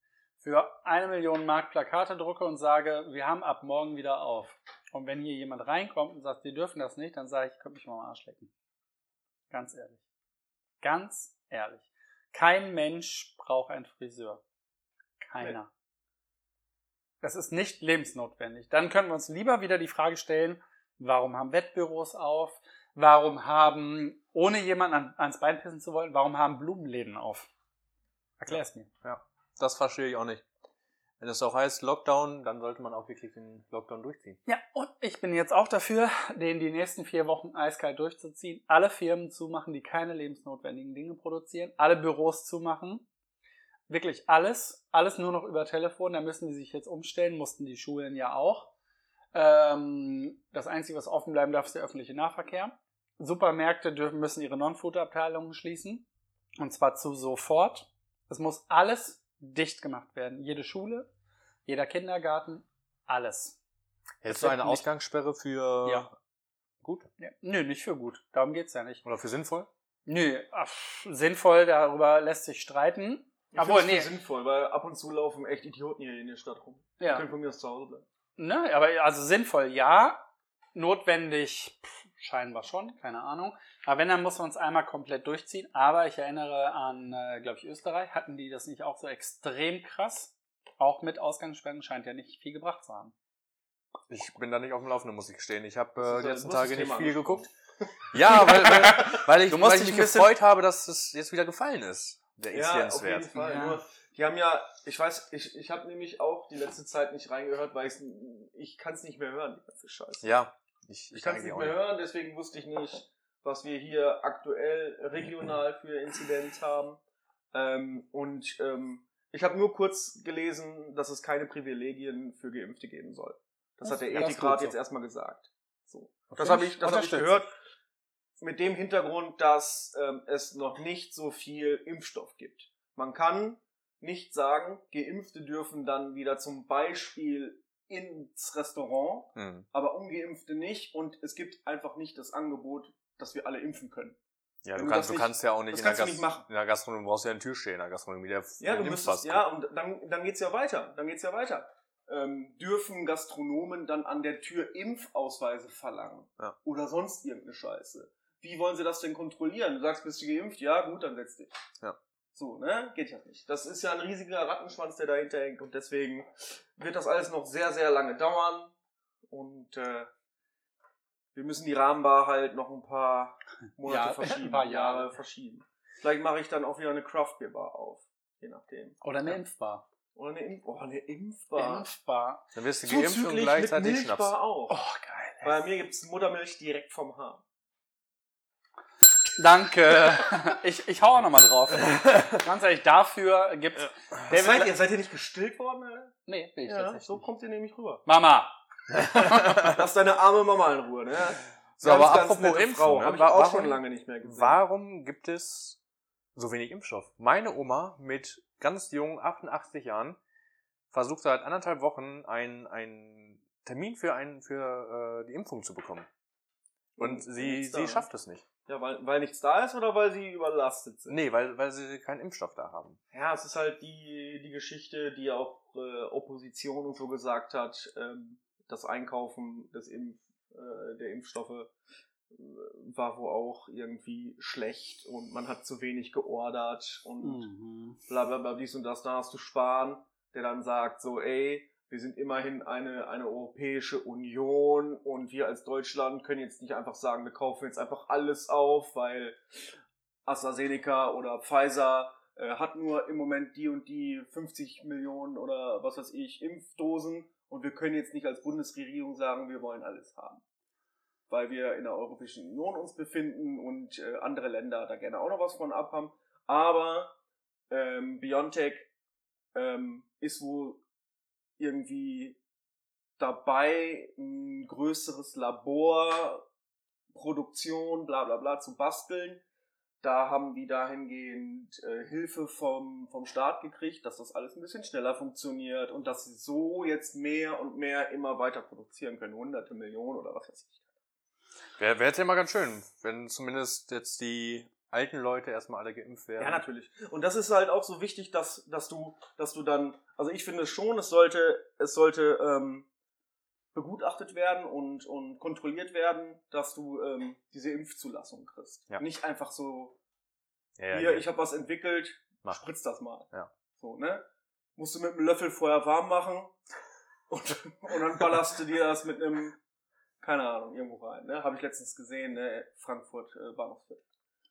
für eine Million Mark Plakate drucke und sage, wir haben ab morgen wieder auf. Und wenn hier jemand reinkommt und sagt, wir dürfen das nicht, dann sage ich, könnt mich mal am Arsch lecken. Ganz ehrlich. Ganz ehrlich. Kein Mensch braucht einen Friseur. Keiner. Das ist nicht lebensnotwendig. Dann können wir uns lieber wieder die Frage stellen, warum haben Wettbüros auf? Warum haben, ohne jemanden an, ans Bein pissen zu wollen, warum haben Blumenläden auf? Erklär's mir. Das verstehe ich auch nicht. Wenn es auch heißt Lockdown, dann sollte man auch wirklich den Lockdown durchziehen. Ja, und ich bin jetzt auch dafür, den die nächsten vier Wochen eiskalt durchzuziehen, alle Firmen zu machen, die keine lebensnotwendigen Dinge produzieren, alle Büros zu machen. Wirklich alles, alles nur noch über Telefon, da müssen die sich jetzt umstellen, mussten die Schulen ja auch. Ähm, das Einzige, was offen bleiben darf, ist der öffentliche Nahverkehr. Supermärkte dürfen, müssen ihre Non-Food-Abteilungen schließen. Und zwar zu sofort. Es muss alles dicht gemacht werden. Jede Schule, jeder Kindergarten, alles. Hättest du eine nicht- Ausgangssperre für Ja. Äh, gut Ja. Nö, nicht für gut. Darum geht's ja nicht. oder für sinnvoll? Nö, ach, sinnvoll, darüber lässt sich streiten. Ich Obwohl, Obwohl, nee. nee. sinnvoll, weil ab und zu laufen echt Idioten hier in der Stadt rum. Die Ja. können von mir aus zu Hause bleiben. Ne, aber also sinnvoll, ja. Notwendig, pff, scheinbar schon, keine Ahnung. Aber wenn, dann muss man es einmal komplett durchziehen. Aber ich erinnere an, äh, glaube ich, Österreich, hatten die das nicht auch so extrem krass? Auch mit Ausgangssperren scheint ja nicht viel gebracht zu haben. Ich bin da nicht auf dem Laufenden, muss ich gestehen. Ich habe Das äh, ist die ein letzten großes Tage nicht Thema viel angesprochen. geguckt. Ja, weil, weil, weil ich, Du musst weil ich dich mich ein bisschen- gefreut habe, dass es jetzt wieder gefallen ist, der Ja, auf jeden Inzidenzwert. Fall. Ja. Nur, die haben ja, ich weiß, ich, ich habe nämlich auch die letzte Zeit nicht reingehört, weil ich's, ich kann es nicht mehr hören, die ganze Scheiße. Ja, ich, ich kann es eigentlich nicht auch mehr hören, deswegen wusste ich nicht, was wir hier aktuell regional für Inzidenz haben. Ähm, und ähm, ich habe nur kurz gelesen, dass es keine Privilegien für Geimpfte geben soll. Das, Das- hat der das ist gut Ethikrat so. jetzt erstmal gesagt. So. Okay. Das habe ich, das hab ich Unterstütze. gehört. Mit dem Hintergrund, dass ähm, es noch nicht so viel Impfstoff gibt. Man kann nicht sagen, Geimpfte dürfen dann wieder zum Beispiel ins Restaurant, Hm. aber Ungeimpfte nicht und es gibt einfach nicht das Angebot, dass wir alle impfen können. Ja, du Wenn du das kannst, du nicht- kannst ja auch nicht, das in der, kannst du nicht machen. in der Gastronomie, brauchst du ja einen Türsteher in der Gastronomie, der Ja, du den Impfpass müsstest, ja, und dann, dann geht's ja weiter, dann geht's ja weiter. Ähm, dürfen Gastronomen dann an der Tür Impfausweise verlangen? Ja. Oder sonst irgendeine Scheiße? Wie wollen sie das denn kontrollieren? Du sagst, bist du geimpft? Ja, gut, dann setz dich. Ja. So, ne? Geht ja nicht. Das ist ja ein riesiger Rattenschwanz, der dahinter hängt und deswegen wird das alles noch sehr, sehr lange dauern und äh, Wir müssen die Rahmenbar halt noch ein paar Monate Ja, verschieben. ein paar Jahre. verschieben. Vielleicht mache ich dann auch wieder eine Craftbeer-Bar auf. Je nachdem. Oder eine Ja. Impfbar. Oder eine, Imp oh, eine Impfbar. Impfbar. Dann wirst du geimpft und Zuzüglich mit gleichzeitig Milchbar Schnaps. Oh, auch. geil. Bei mir gibt's Muttermilch direkt vom Haar. Danke. Ich, ich hau auch nochmal drauf. Ganz ehrlich, dafür gibt's. Wer seid ihr? Seid ihr nicht gestillt worden? Alter? Nee, bin ich Ja, tatsächlich. so kommt ihr nämlich rüber. Mama! Lass deine arme Mama in Ruhe, ne? So, aber Ganz, ganz apropos nette Impfen, Frau, ne? habe ich Wa- auch warum- schon lange nicht mehr gesehen. Warum gibt es so wenig Impfstoff? Meine Oma mit ganz jungen 88 Jahren versucht seit anderthalb Wochen einen, einen Termin für, einen, für äh, die Impfung zu bekommen. Und sie, Nichts da, sie ne? schafft es nicht. Ja, weil, weil nichts da ist oder weil sie überlastet sind? Nee, weil, weil sie keinen Impfstoff da haben. Ja, es ist halt die, die Geschichte, die auch äh, Opposition und so gesagt hat, ähm, das Einkaufen des Impf, äh, der Impfstoffe äh, war wohl auch irgendwie schlecht und man hat zu wenig geordert und Hm. bla bla bla dies und das, dann hast du Spahn, der dann sagt so, ey, wir sind immerhin eine, eine Europäische Union und wir als Deutschland können jetzt nicht einfach sagen, wir kaufen jetzt einfach alles auf, weil AstraZeneca oder Pfizer äh, hat nur im Moment die und die 50 Millionen oder was weiß ich, Impfdosen und wir können jetzt nicht als Bundesregierung sagen, wir wollen alles haben. Weil wir in der Europäischen Union uns befinden und äh, andere Länder da gerne auch noch was von abhaben. Aber ähm, Biontech ähm, ist wohl irgendwie dabei, ein größeres Labor, Produktion, bla bla bla zu basteln. Da haben die dahingehend äh, Hilfe vom, vom Staat gekriegt, dass das alles ein bisschen schneller funktioniert und dass sie so jetzt mehr und mehr immer weiter produzieren können. Hunderte Millionen oder was weiß ich. Wäre wär jetzt ja mal ganz schön, wenn zumindest jetzt die alten Leute erstmal alle geimpft werden. Ja, natürlich. Und das ist halt auch so wichtig, dass, dass du, dass du dann, also ich finde schon, es sollte, es sollte ähm, begutachtet werden und, und kontrolliert werden, dass du ähm, diese Impfzulassung kriegst. Ja. Nicht einfach so, Ja, ja, hier, ja. ich habe was entwickelt, Mach. spritz das mal. Ja. So, ne? Musst du mit einem Löffel vorher warm machen und, und dann ballerst du dir das mit einem, keine Ahnung, irgendwo rein. Ne? Habe ich letztens gesehen, ne? Frankfurt äh, Bahnhofsviertel.